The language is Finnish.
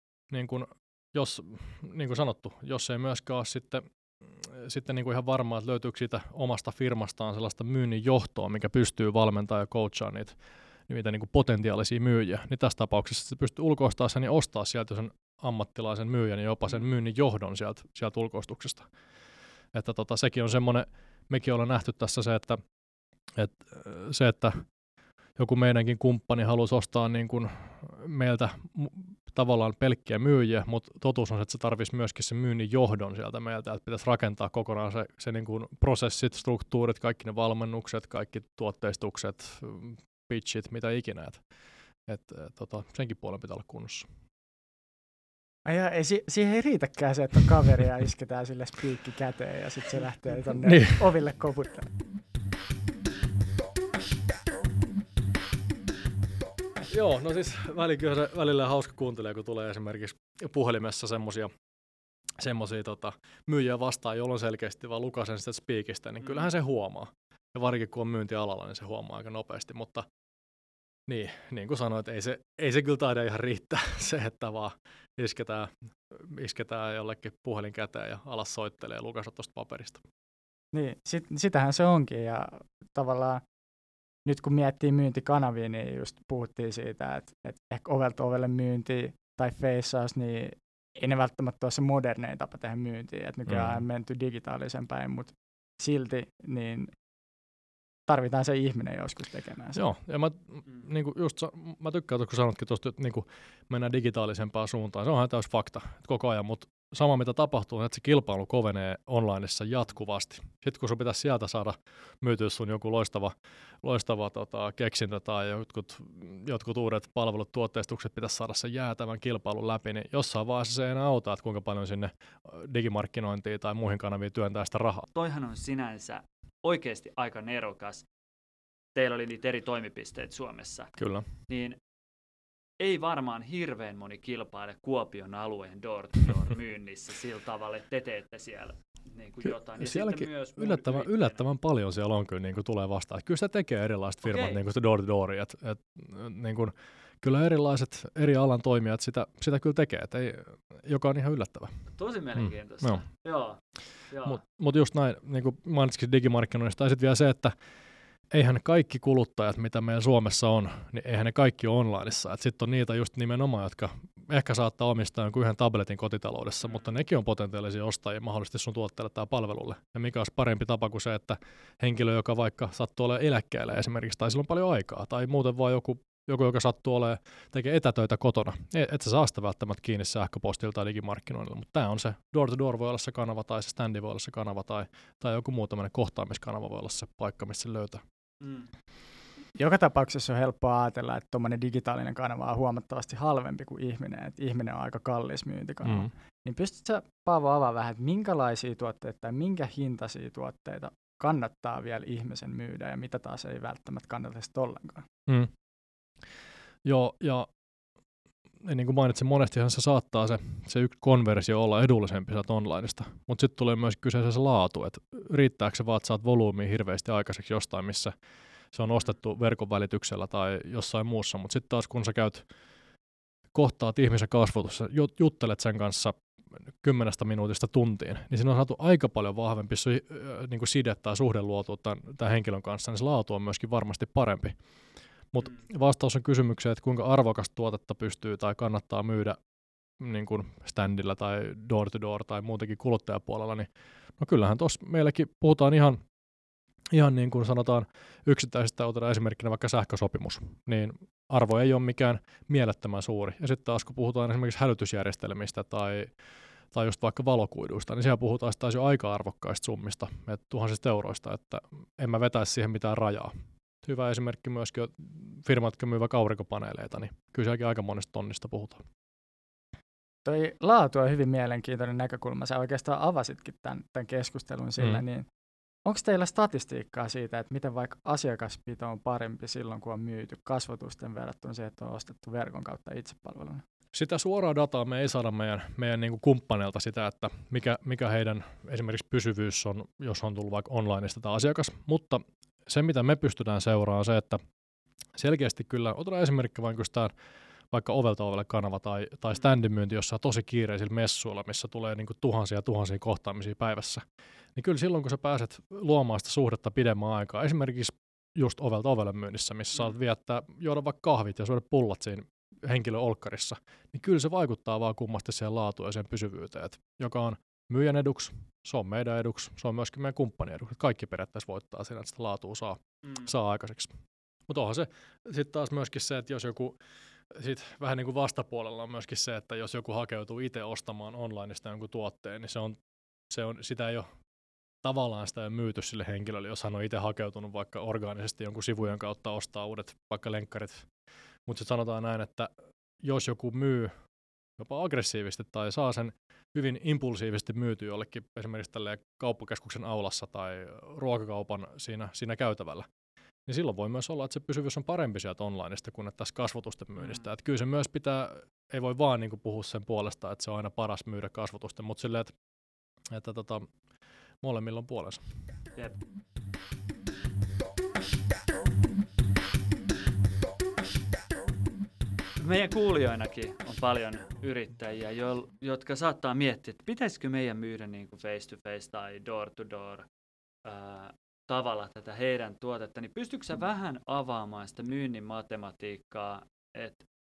niin kun, jos, niin kuin sanottu, jos ei myöskään ole sitten sitten niin kuin ihan varmaa, että löytyykö siitä omasta firmastaan sellaista myynnin johtoa, mikä pystyy valmentamaan ja coachaan niitä, niitä niin kuin potentiaalisia myyjiä, niin tässä tapauksessa se pystyy ulkoistamaan sen ja ostaa sieltä sen ammattilaisen myyjän ja jopa sen myynnin johdon sieltä, sieltä ulkoistuksesta. Että tota, sekin on semmoinen, mekin ollaan nähty tässä se, että, että se, että joku meidänkin kumppani halusi ostaa niin kuin meiltä tavallaan pelkkiä myyjiä, mutta totuus on, että se tarvitsisi myöskin se myynnin johdon sieltä meiltä, että pitäisi rakentaa kokonaan se, se niin kuin prosessit, struktuurit, kaikki ne valmennukset, kaikki tuotteistukset, pitchit, mitä ikinä. Et, et, tota, senkin puolen pitää olla kunnossa. Ja, ei, siihen ei riitäkään se, että on kaveri ja isketään sille spiikki käteen ja sitten se lähtee tuonne niin. oville koputtamaan. Joo, no siis välikin se välillä hauska kuuntelee, kun tulee esimerkiksi puhelimessa semmosia semmoisia tota, myyjiä vastaan, jolloin selkeästi vaan lukasen sitä speakistä, niin kyllähän se huomaa. Ja varsinkin kun on myyntialalla, niin se huomaa aika nopeasti, mutta niin, niin kuin sanoit, ei se, ei se kyllä taida ihan riittää se, että vaan isketään, isketään jollekin puhelin käteen ja alas soittelee ja lukasa tuosta paperista. Niin, sit, sitähän se onkin ja tavallaan nyt kun miettii myyntikanavia, niin just puhuttiin siitä, että, että ehkä ovelta ovelle myynti tai faceaus, niin ei ne välttämättä ole se modernein tapa tehdä myyntiä, että nykyään mm. on menty digitaalisen päin, mutta silti niin tarvitaan se ihminen joskus tekemään sen. Joo, ja mä, mm. niin kuin just, mä tykkään, kun sanotkin tuosta, että niin kuin mennään digitaalisempaan suuntaan. Se onhan täys fakta koko ajan, mutta sama mitä tapahtuu, että se kilpailu kovenee onlineissa jatkuvasti. Sitten kun sun pitäisi sieltä saada myytyä sun joku loistava, loistava tota, keksintö tai jotkut, jotkut uudet palvelut, tuotteistukset pitäisi saada sen jäätävän kilpailun läpi, niin jossain vaiheessa se ei enää auta, että kuinka paljon sinne digimarkkinointiin tai muihin kanaviin työntää sitä rahaa. Toihan on sinänsä oikeasti aika nerokas. Teillä oli niitä eri toimipisteitä Suomessa. Kyllä. Niin ei varmaan hirveän moni kilpaile Kuopion alueen door-to-door myynnissä sillä tavalla, että te teette siellä niin kuin jotain. Ja Sielläkin myös yllättävän, yllättävän paljon siellä on kyllä niin kuin tulee vastaan. Kyllä sitä tekee erilaiset firmat, okay. niin kuin door-to-door. Et, et, niin kuin, kyllä erilaiset eri alan toimijat sitä, sitä kyllä tekee, et ei, joka on ihan yllättävä. Tosi mm. mielenkiintoista. Mm, joo. joo. Mutta mut just näin, niin kuin mainitsikin digimarkkinoinnista, tai sitten vielä se, että eihän kaikki kuluttajat, mitä meillä Suomessa on, niin eihän ne kaikki ole onlineissa. Sitten on niitä just nimenomaan, jotka ehkä saattaa omistaa jonkun yhden tabletin kotitaloudessa, mutta nekin on potentiaalisia ostajia mahdollisesti sun tuotteelle tai palvelulle. Ja mikä olisi parempi tapa kuin se, että henkilö, joka vaikka sattuu olemaan eläkkeellä esimerkiksi, tai sillä on paljon aikaa, tai muuten vaan joku joku, joka sattuu olemaan, tekee etätöitä kotona. E, et sä saa sitä välttämättä kiinni sähköpostilta tai digimarkkinoinnilla, mutta tämä on se door-to-door voi olla se kanava tai se standi voi olla se kanava tai, tai joku muu tämmöinen kohtaamiskanava voi olla se paikka, missä löytää. Mm. Joka tapauksessa on helppoa ajatella, että tuommoinen digitaalinen kanava on huomattavasti halvempi kuin ihminen, että ihminen on aika kallis myyntikanava. Mm. Niin pystytkö Paavo avaamaan vähän, että minkälaisia tuotteita tai minkä hintaisia tuotteita kannattaa vielä ihmisen myydä ja mitä taas ei välttämättä kannata ollenkaan? Mm. Joo, ja niin kuin mainitsin, monestihan se saattaa se, se yksi konversio olla edullisempi sieltä onlineista, mutta sitten tulee myös kyseessä se laatu, että riittääkö se vaan, että saat volyymiin hirveästi aikaiseksi jostain, missä se on ostettu verkon välityksellä tai jossain muussa, mutta sitten taas kun sä käyt, kohtaat ihmisen kasvotussa, juttelet sen kanssa kymmenestä minuutista tuntiin, niin siinä on saatu aika paljon vahvempi niin kuin side tai suhde luotu tämän, tämän henkilön kanssa, niin se laatu on myöskin varmasti parempi. Mutta mm. vastaus on kysymykseen, että kuinka arvokas tuotetta pystyy tai kannattaa myydä niin kuin standilla tai door to door tai muutenkin kuluttajapuolella, niin no kyllähän tuossa meilläkin puhutaan ihan, ihan niin kuin sanotaan yksittäisestä otetaan esimerkkinä vaikka sähkösopimus, niin arvo ei ole mikään mielettömän suuri. Ja sitten taas kun puhutaan esimerkiksi hälytysjärjestelmistä tai tai just vaikka valokuiduista, niin siellä puhutaan taas jo aika arvokkaista summista, että tuhansista euroista, että en mä vetäisi siihen mitään rajaa. Hyvä esimerkki myöskin firmat, jotka myyvät aurinkopaneeleita, niin kyllä sielläkin aika monesta tonnista puhutaan. Toi laatu on hyvin mielenkiintoinen näkökulma. Sä oikeastaan avasitkin tämän, tämän keskustelun sillä, mm. niin onko teillä statistiikkaa siitä, että miten vaikka asiakaspito on parempi silloin, kun on myyty kasvatusten verrattuna siihen, että on ostettu verkon kautta itsepalveluna? Sitä suoraa dataa me ei saada meidän, meidän niin kumppaneilta sitä, että mikä, mikä heidän esimerkiksi pysyvyys on, jos on tullut vaikka onlineista tämä asiakas, mutta se, mitä me pystytään seuraamaan, on se, että selkeästi kyllä, otetaan esimerkki vaikka tämä vaikka ovelta ovelle kanava tai, tai standimyynti jossain tosi kiireisillä messuilla, missä tulee niin tuhansia tuhansia kohtaamisia päivässä, niin kyllä silloin, kun sä pääset luomaan sitä suhdetta pidemmän aikaa, esimerkiksi just ovelta ovelle myynnissä, missä saat mm. viettää, juoda vaikka kahvit ja syödä pullat siinä henkilön olkkarissa, niin kyllä se vaikuttaa vaan kummasti siihen laatuun ja siihen pysyvyyteen, joka on myyjän eduksi, se on meidän eduksi, se on myöskin meidän kumppanin eduksi. Kaikki periaatteessa voittaa siinä, että sitä laatua saa, mm. saa aikaiseksi. Mutta onhan se sitten taas myöskin se, että jos joku, sit vähän niin kuin vastapuolella on myöskin se, että jos joku hakeutuu itse ostamaan onlineista jonkun tuotteen, niin se on, se on, sitä ei ole tavallaan sitä ei myyty sille henkilölle, jos hän on itse hakeutunut vaikka orgaanisesti jonkun sivujen kautta ostaa uudet vaikka lenkkarit. Mutta sitten sanotaan näin, että jos joku myy jopa aggressiivisesti tai saa sen hyvin impulsiivisesti myyty jollekin esimerkiksi tälle kauppakeskuksen aulassa tai ruokakaupan siinä, siinä käytävällä, niin silloin voi myös olla, että se pysyvyys on parempi sieltä onlineista kuin että tässä kasvotusten myynnistä. Mm. Että kyllä se myös pitää, ei voi vaan niin kuin puhua sen puolesta, että se on aina paras myydä kasvotusten, mutta silleen, että, että tota, molemmilla on puolensa. Jep. Meidän kuulijoinakin on paljon yrittäjiä, jo, jotka saattaa miettiä, että pitäisikö meidän myydä niin kuin face to face tai door to door ää, tavalla tätä heidän tuotetta, niin pystyykö sä vähän avaamaan sitä myynnin matematiikkaa, että